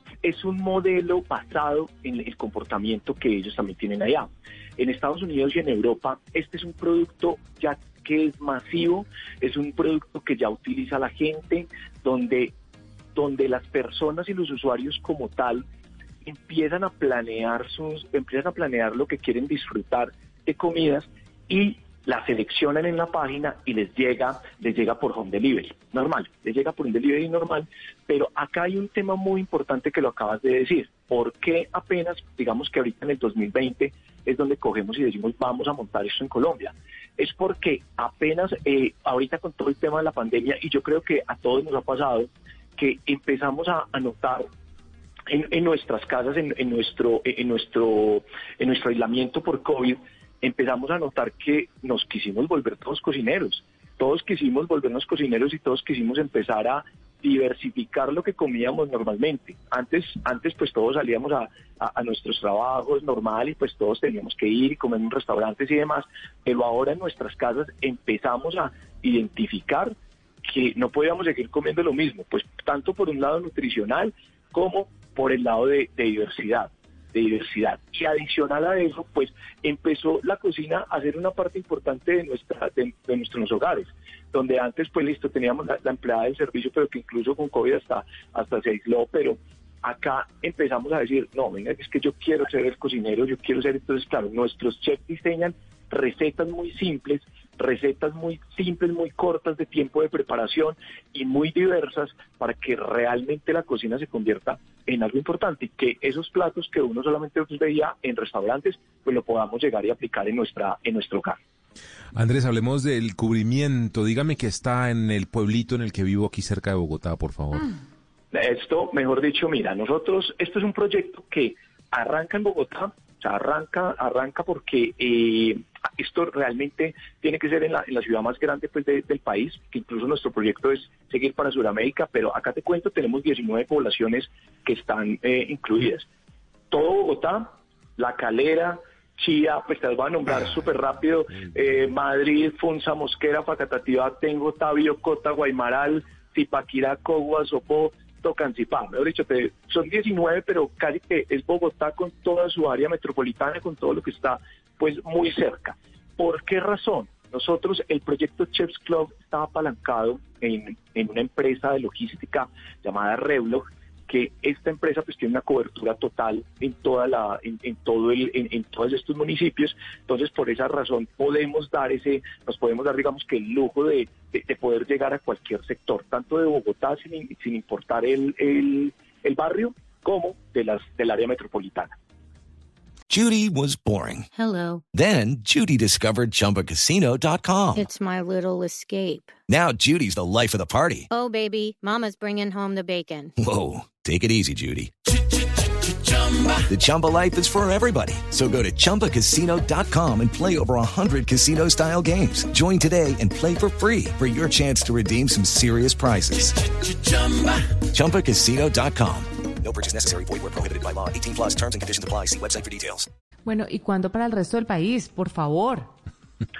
es un modelo basado en el comportamiento que ellos también tienen allá. En Estados Unidos y en Europa, este es un producto ya que es masivo, es un producto que ya utiliza la gente, donde, donde las personas y los usuarios como tal empiezan a planear sus, empiezan a planear lo que quieren disfrutar de comidas y la seleccionan en la página y les llega, les llega por home delivery, normal, les llega por un delivery normal, pero acá hay un tema muy importante que lo acabas de decir. ¿Por qué apenas, digamos que ahorita en el 2020 es donde cogemos y decimos vamos a montar esto en Colombia? Es porque apenas eh, ahorita con todo el tema de la pandemia, y yo creo que a todos nos ha pasado, que empezamos a, a notar en, nuestras casas, en, en nuestro, en, nuestro, en nuestro aislamiento por COVID, empezamos a notar que nos quisimos volver todos cocineros. Todos quisimos volvernos cocineros y todos quisimos empezar a diversificar lo que comíamos normalmente. Antes, antes pues todos salíamos a, a, a nuestros trabajos normal y pues todos teníamos que ir y comer en restaurantes y demás, pero ahora en nuestras casas empezamos a identificar que no podíamos seguir comiendo lo mismo, pues tanto por un lado nutricional como por el lado de, de diversidad. de diversidad. Y adicional a eso, pues empezó la cocina a ser una parte importante de, nuestra, de, nuestros hogares, donde antes, pues listo, teníamos la, empleada del servicio, pero que incluso con COVID hasta, hasta se aisló, pero acá empezamos a decir, no, venga, es que yo quiero ser el cocinero, yo quiero ser, entonces, claro, nuestros chefs diseñan recetas muy simples, recetas muy simples, muy cortas de tiempo de preparación y muy diversas para que realmente la cocina se convierta en algo importante y que esos platos que uno solamente veía en restaurantes, pues lo podamos llegar y aplicar en nuestra en nuestro hogar. Andrés, hablemos del cubrimiento. Dígame que está en el pueblito en el que vivo aquí cerca de Bogotá, por favor. Esto, mejor dicho, mira, nosotros, esto es un proyecto que arranca en Bogotá, o sea, arranca, arranca porque eh, esto realmente tiene que ser en la, ciudad más grande pues, del país, que incluso nuestro proyecto es seguir para Sudamérica, pero acá te cuento, tenemos 19 poblaciones que están eh, incluidas. Todo Bogotá, La Calera, Chía, pues te las voy a nombrar ah. súper rápido, eh, Madrid, Funza, Mosquera, Facatativá, Tengo, Tabio, Cota, Guaymaral, Zipaquirá, Cogua, Sopó, Tocancipá. Mejor dicho, son 19, pero casi que es Bogotá con toda su área metropolitana, con todo lo que está pues muy cerca. ¿Por qué razón? Nosotros, el proyecto Chefs Club estaba apalancado en, en una empresa de logística llamada Revlog, que esta empresa pues tiene una cobertura total en toda la en, todo el en, todos estos municipios. Entonces por esa razón podemos dar ese nos podemos dar digamos que el lujo de, de, poder llegar a cualquier sector tanto de Bogotá sin, sin importar el, el, el barrio como de las del área metropolitana Judy was boring. Hello. Then Judy discovered chumbacasino.com. It's my little escape. Now Judy's the life of the party. Oh baby, mama's bringing home the bacon. Whoa, Take it easy, Judy. The Chumba life is for everybody. So go to ChumbaCasino.com and play over 100 casino style games. Join today and play for free for your chance to redeem some serious prizes. ChumbaCasino.com. No purchase necessary. Void where prohibited by law. 18 plus terms and conditions apply. See website for details. Bueno, ¿y cuándo para el resto del país? Por favor.